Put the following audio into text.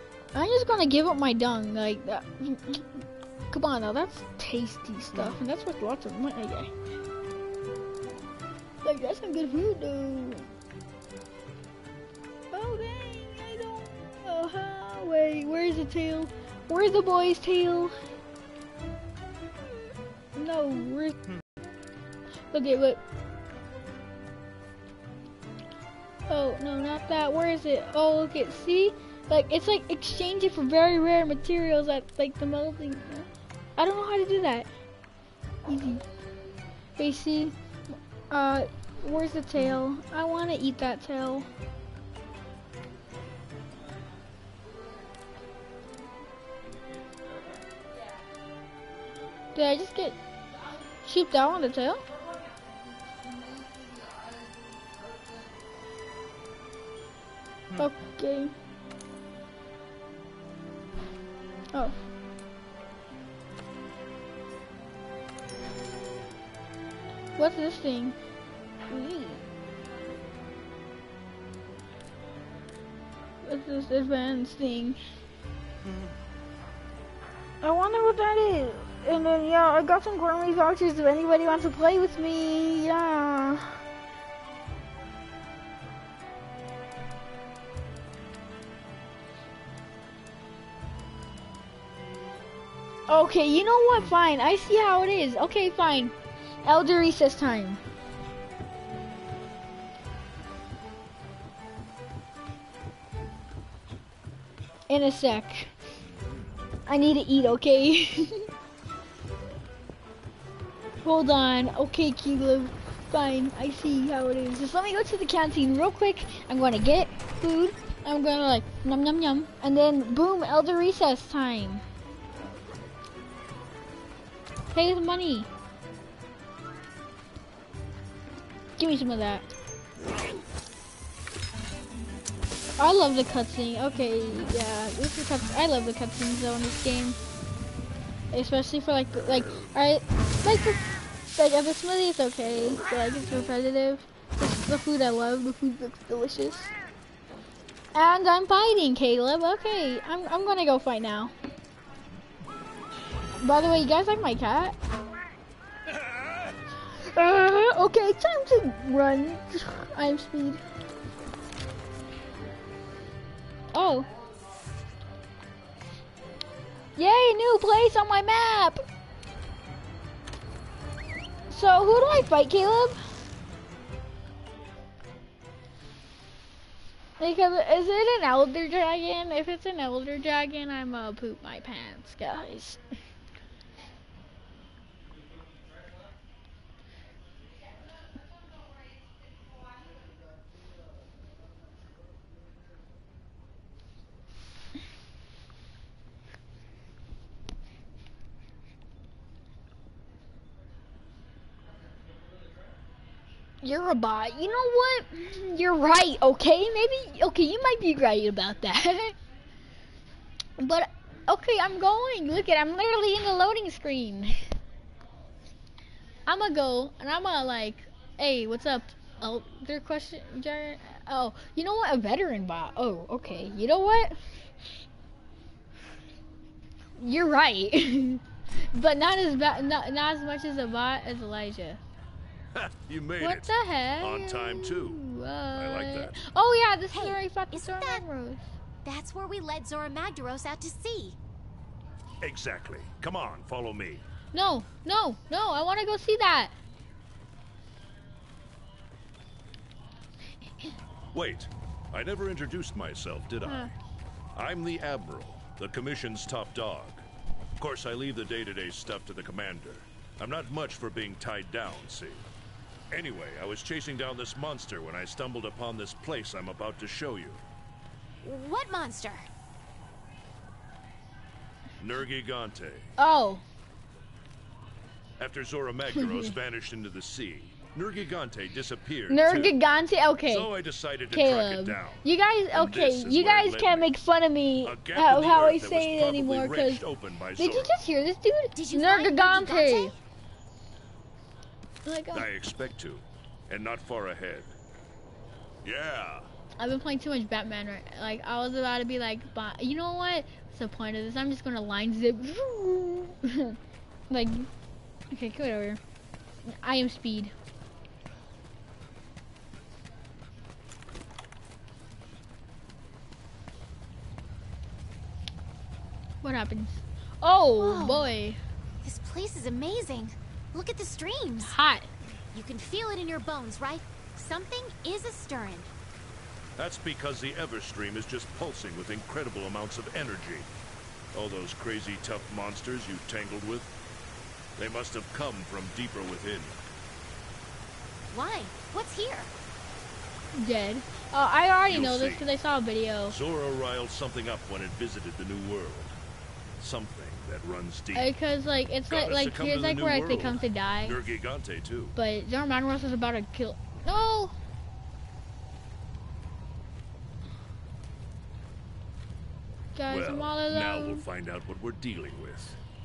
I'm just gonna give up my dung, like that. Come on now, that's tasty stuff, and that's worth lots of money. Like, that's some good food though. Oh dang, I don't. Oh, huh, wait, where's the tail? Where's the boy's tail? No, where's... Okay, look. Oh, no, not that. Where is it? Oh, look it. See? Like, it's like exchanging for very rare materials at, like, the melting. Thing. I don't know how to do that. Easy. Spacey. Uh, where's the tail? I want to eat that tail. Did I just get sheeped out on the tail? Hmm. Okay. Oh. What's this thing? Ooh. What's this advanced thing? Hmm. I wonder what that is. And then, yeah, I got some gourmet vouchers if anybody wants to play with me. Yeah. Okay, you know what? Fine. I see how it is. Okay, fine. Elder recess time. In a sec. I need to eat, okay? Hold on. Okay, Caleb. Fine. I see how it is. Just let me go to the canteen real quick. I'm going to get food. I'm going to like, num num num. And then, boom, elder recess time. Pay the money. Give me some of that. I love the cutscene. Okay, yeah, this is cuts. I love the cutscenes though in this game, especially for like like I like the like if it's smoothie, it's okay. But like it's repetitive. It's the food I love. The food looks delicious. And I'm fighting, Caleb. Okay, I'm I'm gonna go fight now. By the way, you guys like my cat? Uh, okay, time to run. I'm speed. Oh. Yay, new place on my map! So, who do I fight, Caleb? Because, is it an elder dragon? If it's an elder dragon, I'm gonna poop my pants, guys. You're a bot. You know what? You're right, okay? Maybe, okay, you might be right about that. but, okay, I'm going. Look at, I'm literally in the loading screen. I'm gonna go, and I'm gonna like, hey, what's up? Oh, their question, oh, you know what? A veteran bot. Oh, okay. You know what? You're right. but not as bad, not, not as much as a bot as Elijah. you made What it. the heck? On time, too. I like that. Oh yeah, this is Hey, where I fought the isn't that- Admirals. That's where we led Zorah Magdaros out to sea. Exactly. Come on, follow me. No, no, no! I want to go see that. Wait, I never introduced myself, did Huh. I? I'm the Admiral, the Commission's top dog. Of course, I leave the day-to-day stuff to the Commander. I'm not much for being tied down, see? Anyway, I was chasing down this monster when I stumbled upon this place I'm about to show you. What monster? Nergigante. Oh, After Zorah Magdaros vanished into the sea, Nergigante disappeared. too. Nergigante. Okay, So I decided to track it Caleb. down. You guys, okay, you guys can't me. make fun of me how, in how I earth say it anymore. Cause wrenched open by did you just hear this, dude? Did you find Nergigante. Nergigante? Like, oh, I expect to, and not far ahead. Yeah, I've been playing too much Batman. Right, like I was about to be like, "Ba- you know what? What's the point of this? I'm just gonna line zip. like, okay, come over. here. I am speed. What happens? Oh Whoa. boy, This place is amazing. Look at the streams. hot. You can feel it in your bones, right? Something is a stirring. that's because the Everstream is just pulsing with incredible amounts of energy. All those crazy tough monsters you tangled with, they must have come from deeper within. Why? What's here? Dead. Oh, I already You'll know this because I saw a video. Zorah riled something up when it visited the New World. Something that runs deep. Uh, because like it's Got like us like to come here's to the like New where like, they come to die, Nergigante, too. but Zorah Magdaros is about to kill. No. Guys, I'm all well, now we'll find out what we're dealing with.